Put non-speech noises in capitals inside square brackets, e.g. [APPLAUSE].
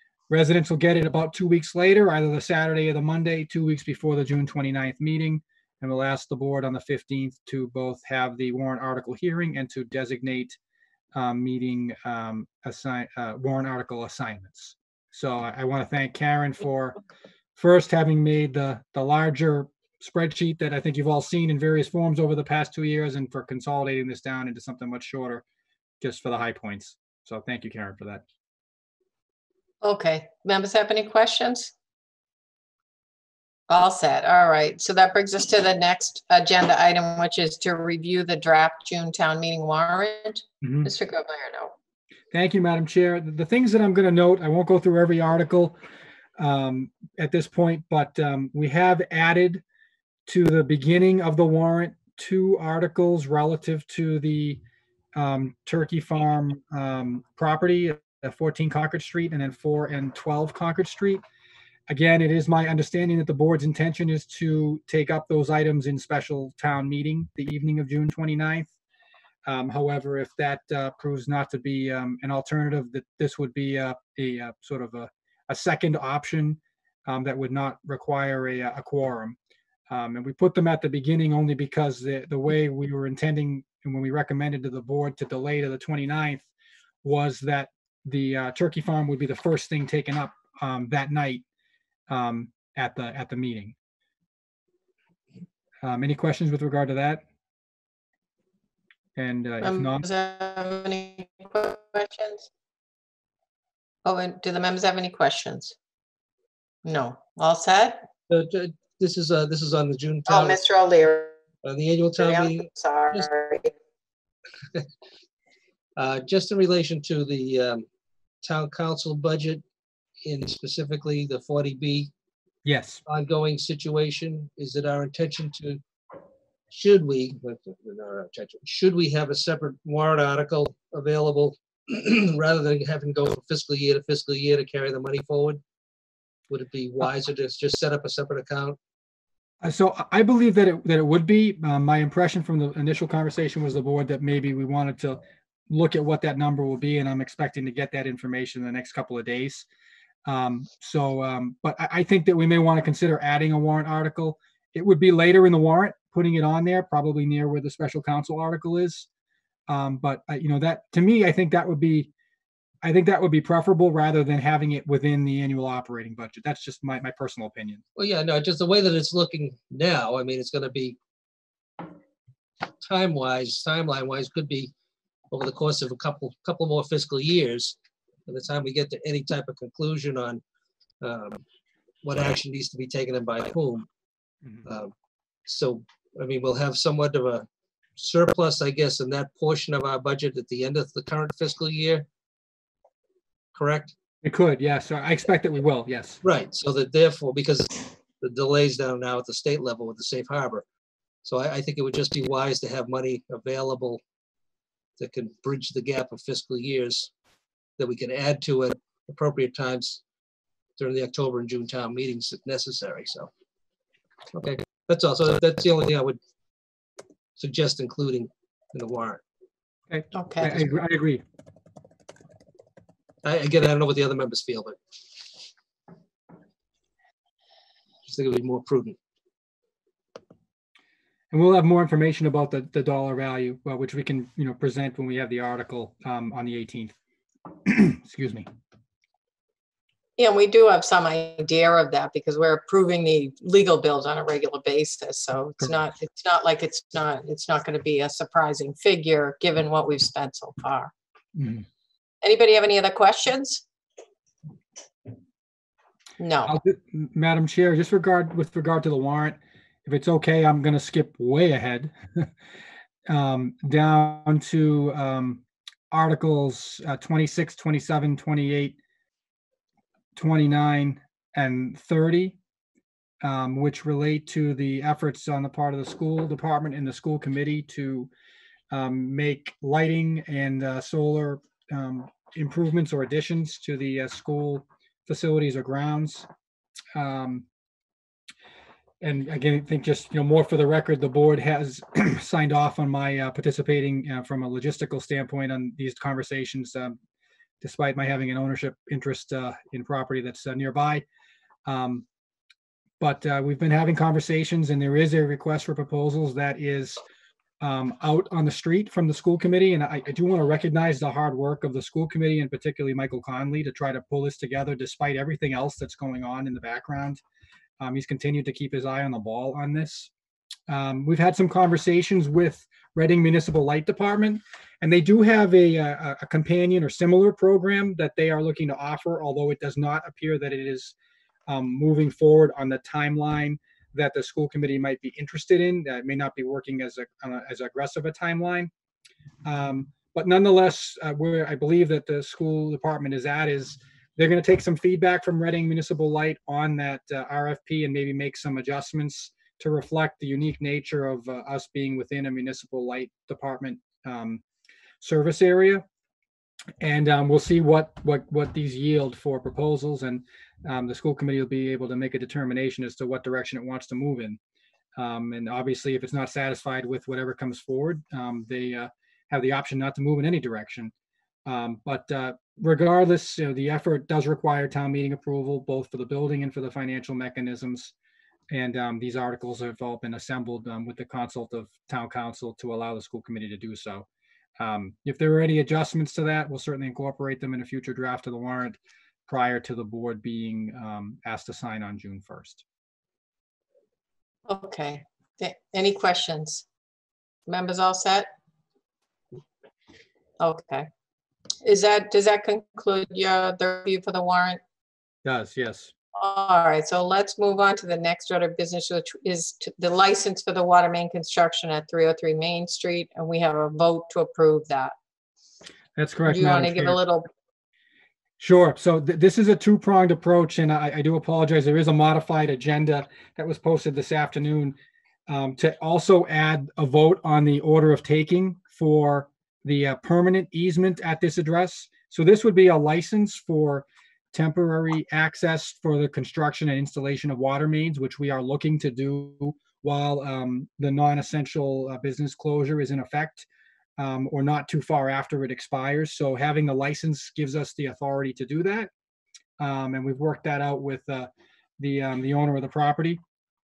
Residents will get it about two weeks later, either the Saturday or the Monday, two weeks before the June 29th meeting. And we'll ask the board on the 15th to both have the warrant article hearing and to designate um, meeting um, assign, uh, warrant article assignments. So I, I want to thank Karen for first having made the, the larger spreadsheet that I think you've all seen in various forms over the past two years and for consolidating this down into something much shorter, just for the high points. So thank you, Karen, for that. Okay, members have any questions? All set, all right. So that brings us to the next agenda item, which is to review the draft June town meeting warrant. Mhm. Mr. Goodmeyer, no. Thank you, Madam Chair. The the things that I'm going to note, I won't go through every article um, at this point, but um, we have added to the beginning of the warrant two articles relative to the um, Turkey Farm um, property, uh, 14 Concord Street, and then 4 and 12 Concord Street. Again, it is my understanding that the board's intention is to take up those items in special town meeting the evening of June 29th. Um, however, if that uh, proves not to be um, an alternative, that this would be a, a, uh sort of a, a second option um, that would not require a, a quorum. Um, and we put them at the beginning only because the, the way we were intending and when we recommended to the board to delay to the 29th was that the uh, turkey farm would be the first thing taken up um, that night um, at the at the meeting. Um, any questions with regard to that? And uh, if not, have any questions? Oh, and do the members have any questions? No, all set? Uh, This is, uh, this is on the June Oh, town, Mr. O'Leary, uh, the annual town I'm meeting. sorry. [LAUGHS] Uh, just in relation to the, um, town counsel budget in specifically the forty B yes. ongoing situation, is it our intention to, should we, not our intention, should we have a separate warrant article available [CLEARS THROAT] rather than having to go from fiscal year to fiscal year to carry the money forward? Would it be wiser to just set up a separate account? Uh, So I- believe that it, that it would be. Um, My impression from the initial conversation was the board that maybe we wanted to look at what that number will be, and I'm expecting to get that information in the next couple of days. Um, So, um, but I, I think that we may want to consider adding a warrant article. It would be later in the warrant, putting it on there, probably near where the special counsel article is. Um, But, uh, you know, that, to me, I think that would be, I think that would be preferable rather than having it within the annual operating budget. That's just my, my personal opinion. Well, yeah, no, just the way that it's looking now, I mean, it's gonna be time-wise, timeline-wise, could be over the course of a couple, couple more fiscal years. By the time we get to any type of conclusion on um, what action needs to be taken and by whom. Mhm. Um, So, I mean, we'll have somewhat of a surplus, I guess, in that portion of our budget at the end of the current fiscal year. Correct? It could, yes. So I expect that we will, yes. Right, so that therefore, because the delays down now at the state level with the safe harbor. So I, I think it would just be wise to have money available that can bridge the gap of fiscal years that we can add to at appropriate times during the October and June town meetings if necessary, so. Okay, that's all. So that's the only thing I would suggest including in the warrant. I, I Okay, agree- I agree. I, again, I don't know what the other members feel, but I just think it would be more prudent. And we'll have more information about the, the dollar value, uh, which we can, you know, present when we have the article um, on the 18th. [CLEARS THROAT] Excuse me. yeah, we do have some idea of that because we're approving the legal bills on a regular basis. So it's not, it's not like it's not, it's not going to be a surprising figure, given what we've spent so far. Mhm. Anybody have any other questions? No, do- Madam Chair, just regard, with regard to the warrant, if it's okay, I'm gonna skip way ahead. [LAUGHS] um, Down to um, Articles uh, 26, 27, 28, 29, and 30, um, which relate to the efforts on the part of the school department and the school committee to um, make lighting and uh, solar um, improvements or additions to the uh, school facilities or grounds. Um, And again, I think just, you know, more for the record, the board has [CLEARS THROAT] signed off on my uh, participating uh, from a logistical standpoint on these conversations, um, despite my having an ownership interest uh, in property that's uh, nearby. Um, But uh, we've been having conversations and there is a request for proposals that is um, out on the street from the school committee. And I, I do want to recognize the hard work of the school committee and particularly Michael Conley to try to pull this together despite everything else that's going on in the background. Um, he's continued to keep his eye on the ball on this. Um, we've had some conversations with Reading Municipal Light Department, and they do have a, a, a companion or similar program that they are looking to offer, although it does not appear that it is um, moving forward on the timeline that the school committee might be interested in. That may not be working as a, on a- as aggressive a timeline. Um, but nonetheless, uh, where I believe that the school department is at is they're going to take some feedback from Reading Municipal Light on that uh, RFP and maybe make some adjustments to reflect the unique nature of uh, us being within a municipal light department um, service area. And um, we'll see what what what these yield for proposals, and um, the school committee will be able to make a determination as to what direction it wants to move in. Um, and obviously, if it's not satisfied with whatever comes forward, um, they uh, have the option not to move in any direction. Um, but uh, regardless, you know, the effort does require town meeting approval, both for the building and for the financial mechanisms. And um, these articles have all been assembled with the consult of town counsel to allow the school committee to do so. Um, if there are any adjustments to that, we'll certainly incorporate them in a future draft of the warrant prior to the board being um, asked to sign on June 1st. okay. Th- Any questions? Members all set? Okay. Is that, does that conclude your, the review for the warrant? Does, yes. All right, so let's move on to the next order of business, which is to- the license for the water main construction at 303 Main Street, and we have a vote to approve that. That's correct. Do you want Madam to give Chair. a little, Sure. So th- this is a two-pronged approach, and I, I do apologize. There is a modified agenda that was posted this afternoon um, to also add a vote on the order of taking for the uh, permanent easement at this address. So this would be a license for temporary access for the construction and installation of water mains, which we are looking to do while um, the non-essential uh, business closure is in effect um, or not too far after it expires. So having the license gives us the authority to do that. Um, and we've worked that out with uh, the, um, the owner of the property.